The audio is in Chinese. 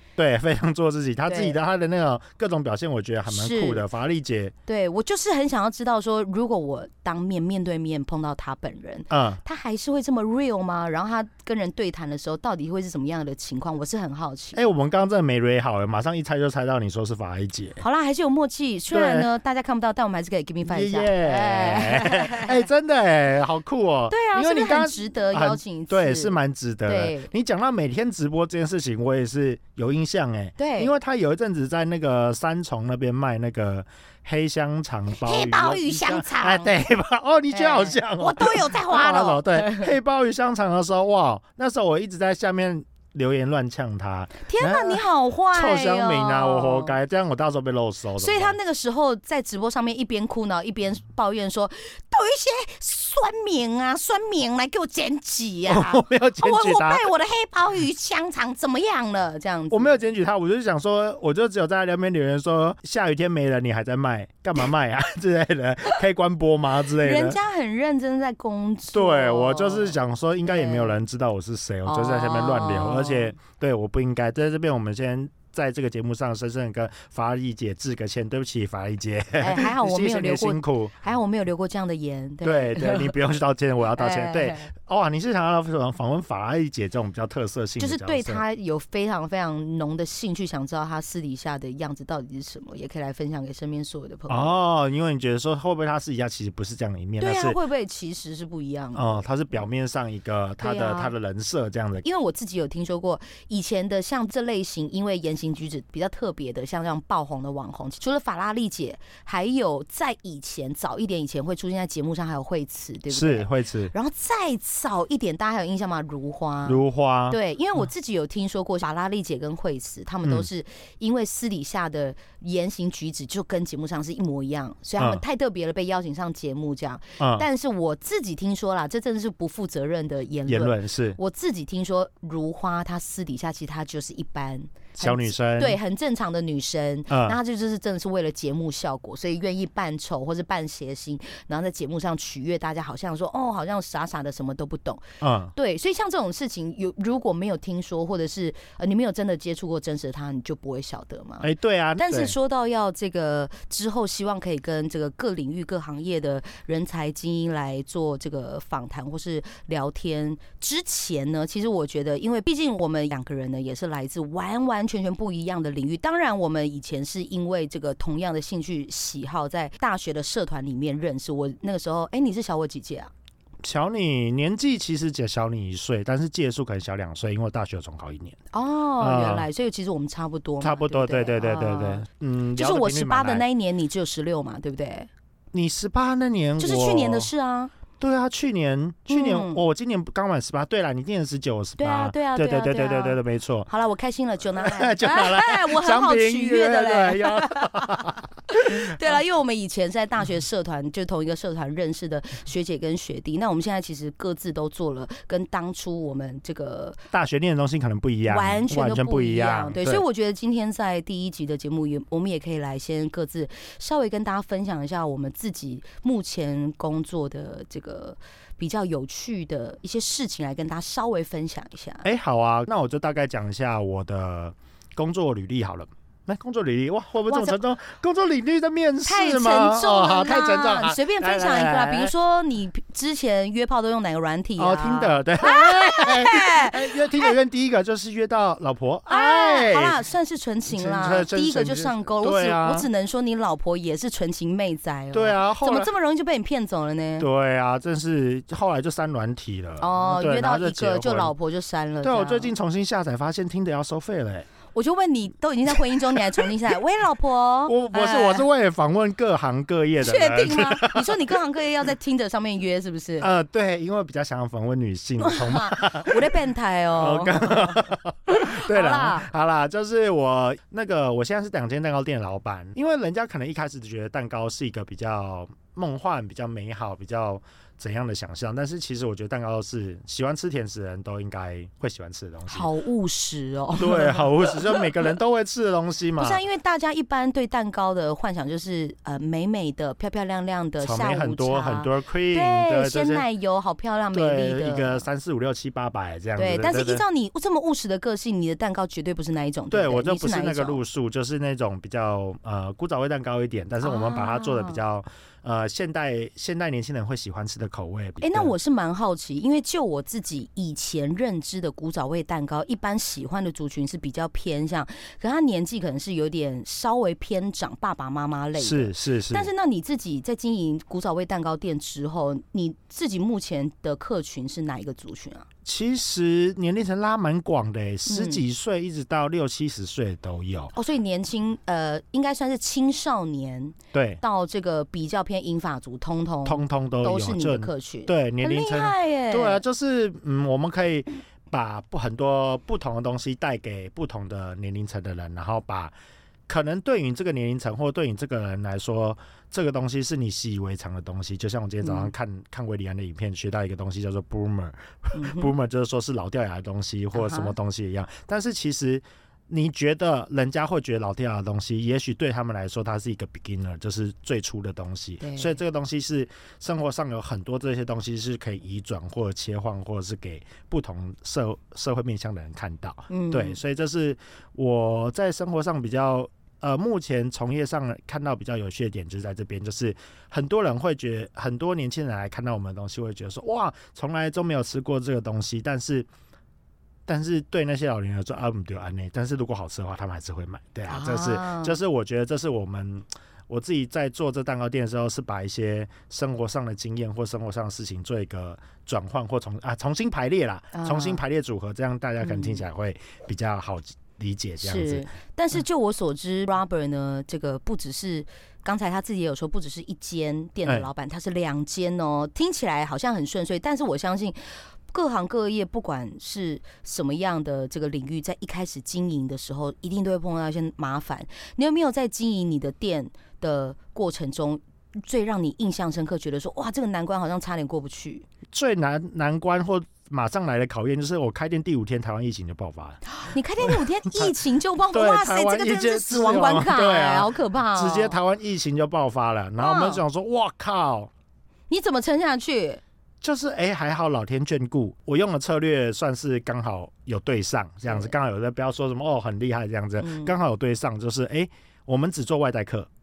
对，非常做自己。她对自己的她的那种各种表现，我觉得还蛮酷的。是法拉利姐，对我就是很想要知道说，如果我当面面对面碰到他本人，嗯，他还是会这么 real 吗？然后他跟人对谈的时候，到底会是什么样的情况？我是很好奇。哎，我们刚刚真的没 re 好，马上一猜就猜到你说是法拉利姐。好啦，还是有默契。虽然呢，大家看不到，但我们还是可以 give me five 一下。耶哎，哎，真的哎，好酷哦！对啊，因为是你不是刚很刚值得很邀请一次？对是？蛮值得的对。你讲到每天直播这件事情，我也是有印象哎，对，因为他有一阵子在那个三重那边卖那个黑香肠包黑鲍鱼香肠哎，对 吧？哦，你觉得好像哎我哦， 都有在花了，了。对，黑鲍鱼香肠的时候，哇，那时候我一直在下面。留言乱呛 他，天哪，那你好坏、哦，嗯臭乡民啊，我活。该，这样我到时候被漏收。。所以他那 个时候在直播上面一边哭呢，一边抱怨说，都有一些酸民啊，酸民来给我检举呀、啊我没哦有检我举我他，被我的黑鲍鱼香肠怎么样了？这样子，我没有检举他，我就想说，我就只有在那边留言说，下雨天没人，你还在卖，干嘛卖啊 之类的，可以关播吗之类人的。家很认真在工作。对，我就是想说，应该也没有人知道我是谁，我就在下面乱留，哦而且对我不应该在这边，我们先在这个节目上深深地跟法拉利姐致个歉，对不起，法拉利姐，哎、还好我谢没谢有你留过辛，苦，还好我没有留过这样的言。对对，你不用去道歉，我要道歉。哎对，哇，你是想要访问法拉利姐这种比较特色性就的角是色，对他有非常非常浓的兴趣，想知道他私底下的样子到底是什么，也可以来分享给身边所有的朋友。哦，因为你觉得说会不会他私底下其实不是这样的一面，对但啊，是会不会其实是不一样的？哦，他是表面上一个他嗯对的、啊他的人设这样的。因为我自己有听说过，以前的像这类型，因为言行举止比较特别的，像这样爆红的网红，除了法拉利姐，还有在以前早一点以前会出现在节目上，还有惠慈，对不对？是。惠子然后再早一点，大家还有印象吗？如花。如花，对，因为我自己有听说过法拉利姐跟惠慈，他们都嗯是因为私底下的言行举止就跟节目上是一模一样，所以他们嗯太特别了，被邀请上节目这样。嗯，但是我自己听说啦，这真的是不负责任的言言论。论是我自己听说，如花她私底下其实她就是一般小女生，对，很正常的女生。嗯那她就就是真的是为了节目效果，所以愿意扮丑或是扮谐星，然后在节目上取悦大家，好像说哦，好像傻傻的什么都不懂。嗯，对，所以像这种事情，有如果没有听说，或者是呃你没有真的接触过真实的他，你就不会晓得嘛。哎，对啊，但是对说到要这个之后，希望可以跟这个各领域各行业的人才精英来做这个访谈或是聊天之前呢，其实我觉得，因为毕竟我们两个人呢也是来自完完全全不一样的领域。当然，我们以前是因为这个同样的兴趣喜好，在大学的社团里面认识。我那个时候，哎、你是小我几届啊？小你年纪其实只小你一岁，但是届数可能小两岁，因为我大学重考一年，哦，啊原来，所以其实我们差不多嘛，差不多，哦对对不对对对对啊，嗯，就聊是得我频率十蛮八的来那一年，你只有十六嘛，对不对？你十八那年，就是去年的我，事啊，对啊，去年去年嗯我今年刚满十八，对啦，你今年十九，我十对啊八，对啊对对啊对对对对啊对对，没错，好了，我开心了，九拿 来，就拿来哎，我很好取悦的嘞。对 要对了，因为我们以前在大学社团，就同一个社团认识的学姐跟学弟，那我们现在其实各自都做了，跟当初我们这个大学念的东西可能不一样，完全完都全不不一样。对，所以我觉得今天在第一集的节目也，我们也可以来先各自稍微跟大家分享一下我们自己目前工作的这个比较有趣的一些事情，来跟大家稍微分享一下。哎、好啊，那我就大概讲一下我的工作履历好了。那工作履历哇，会不会这哇么这沉重？工作履历在面太试沉重吗？哦，好，了啦，太沉重了。你随便分享来一个来啦，来比如说你之前约炮都用哪个软体啊？哦，听的对。哎约听的约第一个就是约到老婆，哎，哎，好啦，算是纯情啦纯。纯第一个就上钩了，我只对啊我只能说你老婆也是纯情妹仔哦。对，啊，后怎么来这么容易就被你骗走了呢？对啊，真是后来就删软体了。哦，嗯对约然到后一结个就婚老婆就删了。对，啊这我样最近重新下载，发现听的要收费了、哎我就问你，都已经在婚姻中，你还重新下来？喂，老婆， 我我是哎我是为了访问各行各业的人，确定吗？你说你各行各业要在听着上面约是不是？呃，对，因为比较想要访问女性，同胞。我在变 态 哦。对好了啦，好啦，就是我那个，我现在是两间蛋糕店的老板，因为人家可能一开始觉得蛋糕是一个比较梦幻、比较美好、比较怎样的想象，但是其实我觉得蛋糕是喜欢吃甜食的人都应该会喜欢吃的东西。好务实哦。 对，好务实，就每个人都会吃的东西嘛不。是、啊，因为大家一般对蛋糕的幻想就是呃美美的、漂漂亮亮的草下午莓茶，很多很多 cream，对，对这鲜些，奶油好漂亮、美丽对的一个三四五六七八百这样子。对，但是对依照你这么务实的个性，你的蛋糕绝对不是那一种。对对，不对我就你不是是哪一那个种路数，就是那种比较呃古早味蛋糕一点，但是我们把它做哦的比较、呃现代现代年轻人会喜欢吃的口味。哎、那我是蛮好奇，因为就我自己以前认知的古早味蛋糕，一般喜欢的族群是比较偏向，可他年纪可能是有点稍微偏长爸爸妈妈类的。是是是，但是那你自己在经营古早味蛋糕店之后，你自己目前的客群是哪一个族群啊？其实年龄层拉蛮广的、欸十嗯几岁一直到六七十岁都有。哦，所以年轻呃，应该算是青少年对，到这个比较偏英法族，通通通通都有，哦都是你就的客群，，对年很龄厉层，害耶。对啊，就是嗯，我们可以。把不很多不同的东西带给不同的年龄层的人，然后把可能对你这个年龄层或对你这个人来说，这个东西是你习以为常的东西。就像我今天早上嗯看、看维里安的影片，学到一个东西叫做 boomer，嗯哼 boomer 就是说是老掉牙的东西或者什么东西一样。但是其实你觉得人家会觉得老掉牙的东西，也许对他们来说它是一个 beginner，就是最初的东西对。所以这个东西是生活上有很多这些东西是可以移转或者切换，或者是给不同社社会面向的人看到。嗯对，所以这是我在生活上比较呃，目前从业上看到比较有趣的点，就是在这边，就是很多人会觉得，很多年轻人来看到我们的东西，会觉得说，哇，从来都没有吃过这个东西，但是。但是对那些老年人来说啊，我们丢安内。但是如果好吃的话，他们还是会买。对啊，这是啊这是我觉得这是我们我自己在做这蛋糕店的时候，是把一些生活上的经验或生活上的事情做一个转换或重啊重新排列啦，啊重新排列组合，这样大家可能嗯听起来会比较好理解这样子嗯是。，但是就我所知、r o b b e r 呢，这个不只是刚才他自己也有说，不只是一间店的哎老板，他是两间哦。听起来好像很顺遂，但是我相信。各行各业，不管是什么样的这个领域，在一开始经营的时候，一定都会碰到一些麻烦。你有没有在经营你的店的过程中，最让你印象深刻，觉得说哇，这个难关好像差点过不去？最难难关或马上来的考验，就是我开店第五天，台湾疫情就爆发了，你开店 五天，疫情就爆发，对哇塞，台湾这个真的一间是死亡关卡、死亡对哎，啊好可怕、哦！直接台湾疫情就爆发了，然后我们嗯就想说，哇靠！你怎么撑下去？就是哎、还好老天眷顾，我用的策略算是刚好有对上，这样子对刚好有的，不要说什么哦很厉害这样子，嗯刚、好有对上，就是哎、我们只做外带客，